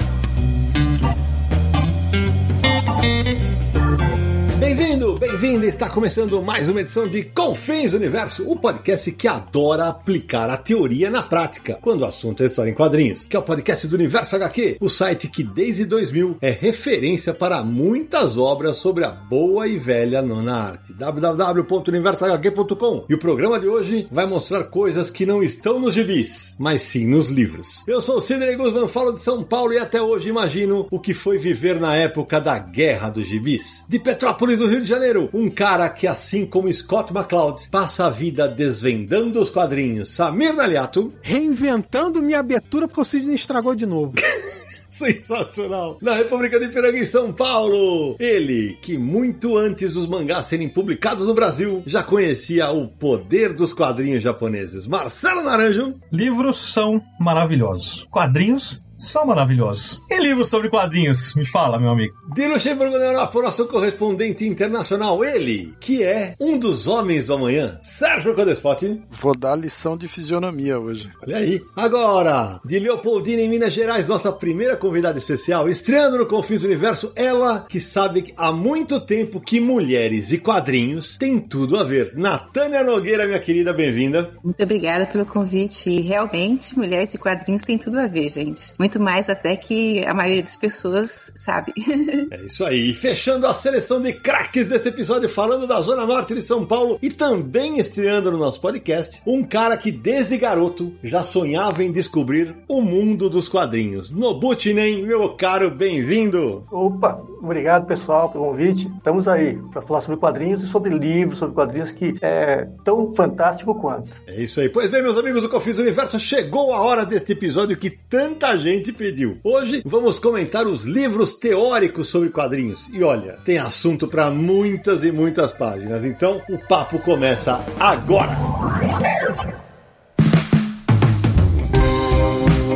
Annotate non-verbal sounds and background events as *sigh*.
Bem-vinda! Está começando mais uma edição de Confins Universo, o podcast que adora aplicar a teoria na prática, quando o assunto é história em quadrinhos, que é o podcast do Universo HQ, o site que desde 2000 é referência para muitas obras sobre a boa e velha nona arte. www.universohq.com E o programa de hoje vai mostrar coisas que não estão nos gibis, mas sim nos livros. Eu sou o Sidney Guzman, falo de São Paulo e até hoje imagino o que foi viver na época da Guerra dos Gibis. De Petrópolis, no Rio de Janeiro, cara que, assim como Scott McCloud, passa a vida desvendando os quadrinhos. Samir Naliato. Reinventando minha abertura porque o Sidney estragou de novo. *laughs* Sensacional! Na República de Piranga, em São Paulo! Ele, que muito antes dos mangás serem publicados no Brasil, já conhecia o poder dos quadrinhos japoneses. Marcelo Naranjo. Livros são maravilhosos. Quadrinhos são maravilhosos. E livros sobre quadrinhos? Me fala, meu amigo. De Luxemburgo na Europa, o nosso correspondente internacional, ele, que é um dos homens do amanhã, Sérgio Codespot. Vou dar lição de fisionomia hoje. Olha aí. Agora, de Leopoldina, em Minas Gerais, nossa primeira convidada especial, estreando no Confins do Universo, ela que sabe há muito tempo que mulheres e quadrinhos têm tudo a ver. Natânia Nogueira, minha querida, bem-vinda. Muito obrigada pelo convite. E realmente, mulheres e quadrinhos têm tudo a ver, gente. Muito mais até que a maioria das pessoas sabe. *laughs* É isso aí. E fechando a seleção de craques desse episódio, falando da Zona Norte de São Paulo e também estreando no nosso podcast, um cara que desde garoto já sonhava em descobrir o mundo dos quadrinhos. Nobutinen, meu caro, bem-vindo! Opa, obrigado pessoal pelo convite. Estamos aí para falar sobre quadrinhos e sobre livros, sobre quadrinhos que é tão fantástico quanto. É isso aí. Pois bem, meus amigos do Confis Universo, chegou a hora deste episódio que tanta gente pediu. Hoje vamos comentar os livros teóricos sobre quadrinhos. E olha, tem assunto para muitas e muitas páginas. Então, o papo começa agora.